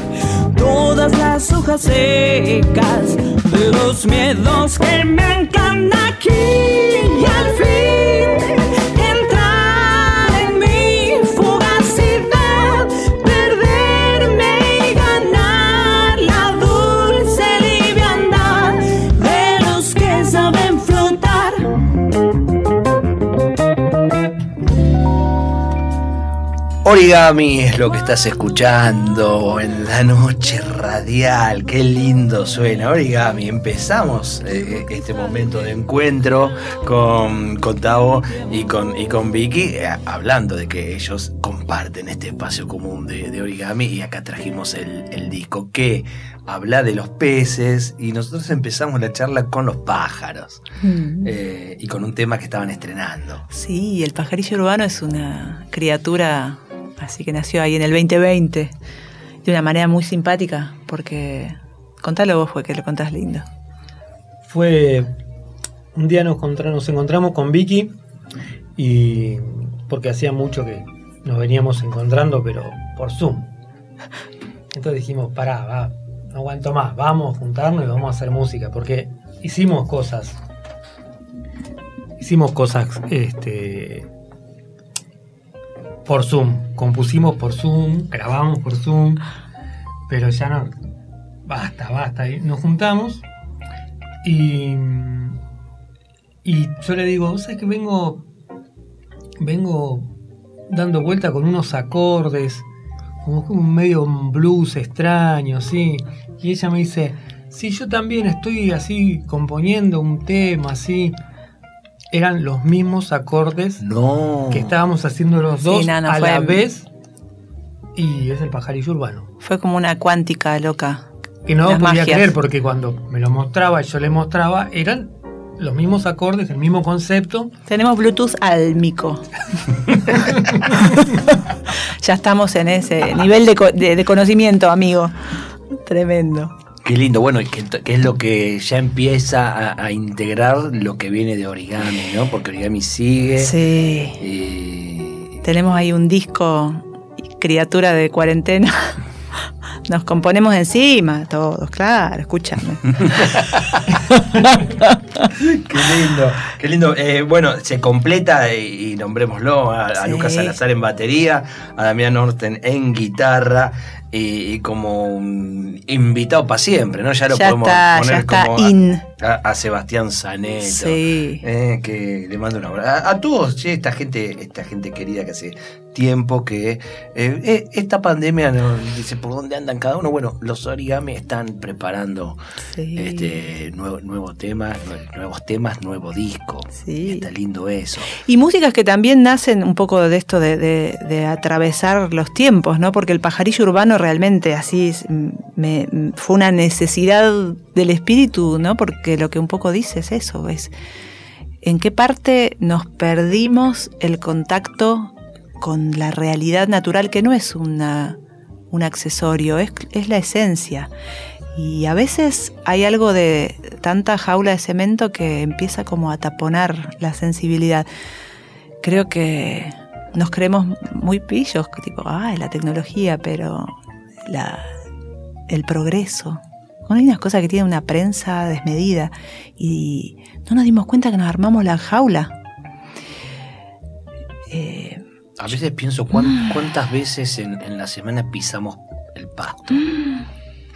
todas las hojas secas de los miedos que Origami es lo que estás escuchando en la noche radial. Qué lindo suena. Origami, empezamos eh, este momento de encuentro con, con Tavo y con, y con Vicky, eh, hablando de que ellos comparten este espacio común de, de origami. Y acá trajimos el, el disco que habla de los peces y nosotros empezamos la charla con los pájaros Mm. eh, y con un tema que estaban estrenando. Sí, el pajarillo urbano es una criatura, así que nació ahí en el 2020, de una manera muy simpática, porque contalo vos, fue que lo contás lindo. Fue. Un día nos, encontra- nos encontramos con Vicky y. porque hacía mucho que nos veníamos encontrando, pero por Zoom. Entonces dijimos, pará, va, no aguanto más, vamos a juntarnos y vamos a hacer música, porque hicimos cosas. Hicimos cosas este, por Zoom, compusimos por Zoom, grabamos por Zoom, pero ya no, basta, basta. Nos juntamos y, y yo le digo, ¿sabes que vengo, vengo dando vuelta con unos acordes, como un medio blues extraño, así? Y ella me dice, sí, yo también estoy así componiendo un tema, así. Eran los mismos acordes No. que estábamos haciendo los Sí, dos no, no, a la vez. Y es el pajarillo urbano. Fue como una cuántica loca. Que no Las podía magias. creer porque cuando me lo mostraba y yo le mostraba, eran los mismos acordes, el mismo concepto. Tenemos Bluetooth álmico. ya estamos en ese nivel de, de- de conocimiento, amigo. Tremendo. Qué lindo, bueno, y que, que es lo que ya empieza a, a integrar lo que viene de origami, ¿no? Porque origami sigue. Sí. y- Tenemos ahí un disco, criatura de cuarentena. Nos componemos encima, todos, claro, escúchame. Qué lindo, qué lindo. Eh, bueno, se completa y, y nombrémoslo a, a Sí. Lucas Salazar en batería, a Damián Orten en guitarra y, y como un invitado para siempre, ¿no? Ya lo Ya podemos está, poner ya está como in. A, a Sebastián Zaneto. Sí. Eh, que le mando un abrazo. A, todos, che, esta gente, esta gente querida que hace tiempo que eh, eh, esta pandemia nos dice por dónde andan cada uno. Bueno, los origami están preparando Sí. este nuevo, nuevo tema, nue- nuevos temas, nuevo disco. Sí. Está lindo eso. Y músicas que también nacen un poco de esto de, de- de atravesar los tiempos, ¿no? Porque el pajarillo urbano realmente así es, me, fue una necesidad del espíritu, ¿no? Porque lo que un poco dice es eso, es en qué parte nos perdimos el contacto con la realidad natural, que no es una, un accesorio, es, es la esencia. Y a veces hay algo de tanta jaula de cemento que empieza como a taponar la sensibilidad. Creo que nos creemos muy pillos, tipo, ah, la tecnología, pero la, el progreso. Hay unas cosas que tienen una prensa desmedida y no nos dimos cuenta que nos armamos la jaula. Eh, A veces pienso cuán- cuántas veces en, en la semana pisamos el pasto.